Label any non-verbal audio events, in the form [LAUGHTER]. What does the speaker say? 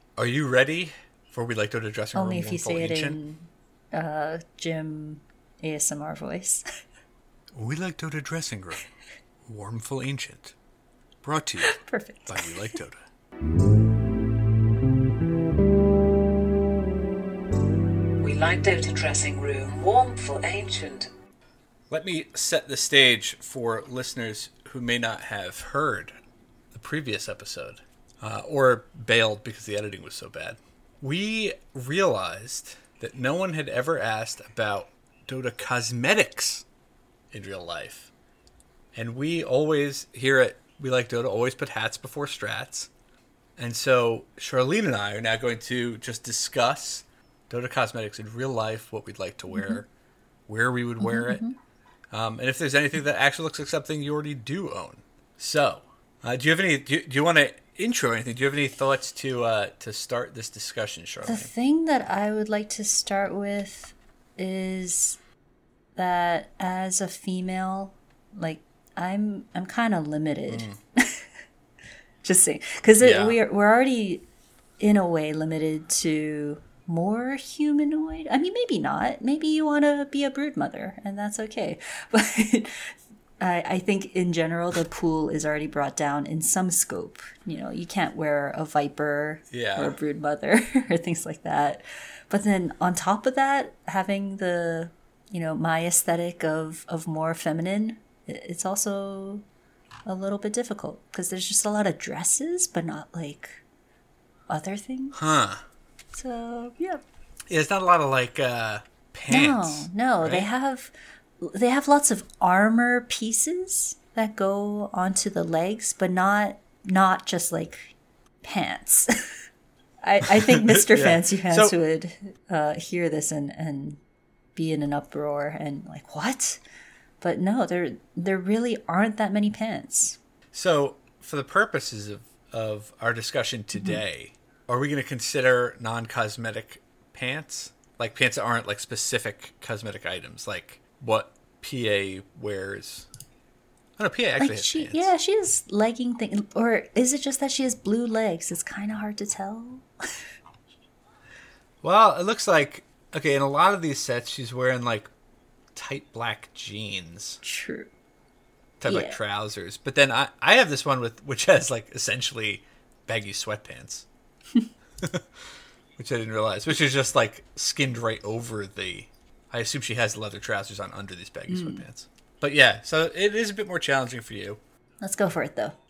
Are you ready for We Like Dota Dressing Only Room if you Warmful say it in uh, Jim ASMR voice. [LAUGHS] We Like Dota Dressing Room Warmful Ancient. Brought to you [LAUGHS] Perfect. by We Like Dota. We like Dota dressing room, warm for ancient. Let me set the stage for listeners who may not have heard the previous episode uh, or bailed because the editing was so bad. We realized that no one had ever asked about Dota cosmetics in real life. And we always, here at We Like Dota, always put hats before strats. And so Charlene and I are now going to just discuss Dota cosmetics in real life, what we'd like to wear, where we would wear it, um, and if there's anything that actually looks like something you already do own. So, uh, do you have any? Do you, do you want to intro anything? Do you have any thoughts to uh, to start this discussion, Charlotte? The thing that I would like to start with is that as a female, like I'm I'm kind of limited. [LAUGHS] Just saying, because Yeah. we're we're already in a way limited to more humanoid. I mean, maybe not. Maybe you want to be a brood mother, and that's okay. [LAUGHS] But I, I think in general, the pool is already brought down in some scope. You know, you can't wear a viper Yeah. or a brood mother [LAUGHS] or things like that. But then on top of that, having the you know my aesthetic of of more feminine, it's also a little bit difficult because there's just a lot of dresses, but not like other things. Huh? So yeah, Yeah, it's not a lot of like uh, no, pants. no, they right? have they have lots of armor pieces that go onto the legs, but not not just like pants. [LAUGHS] I, I think Mr. [LAUGHS] Yeah. Fancy Pants So- would uh, hear this and, and be in an uproar and like what? But no, there there really aren't that many pants. So, for the purposes of, of our discussion today, are we going to consider non cosmetic pants? Like pants that aren't like specific cosmetic items, like what PA wears? Oh, no, PA actually Like has she, pants. yeah, she has legging thing, or is it just that she has blue legs? It's kind of hard to tell. [LAUGHS] Well, it looks like, okay, in a lot of these sets, she's wearing like tight black jeans, True. type like trousers. But then I, I have this one with which has like essentially baggy sweatpants. [LAUGHS] which I didn't realize, which is just like skinned right over the. I assume she has leather trousers on under these baggy hmm. sweatpants. But yeah, so it is a bit more challenging for you. Let's go for it though.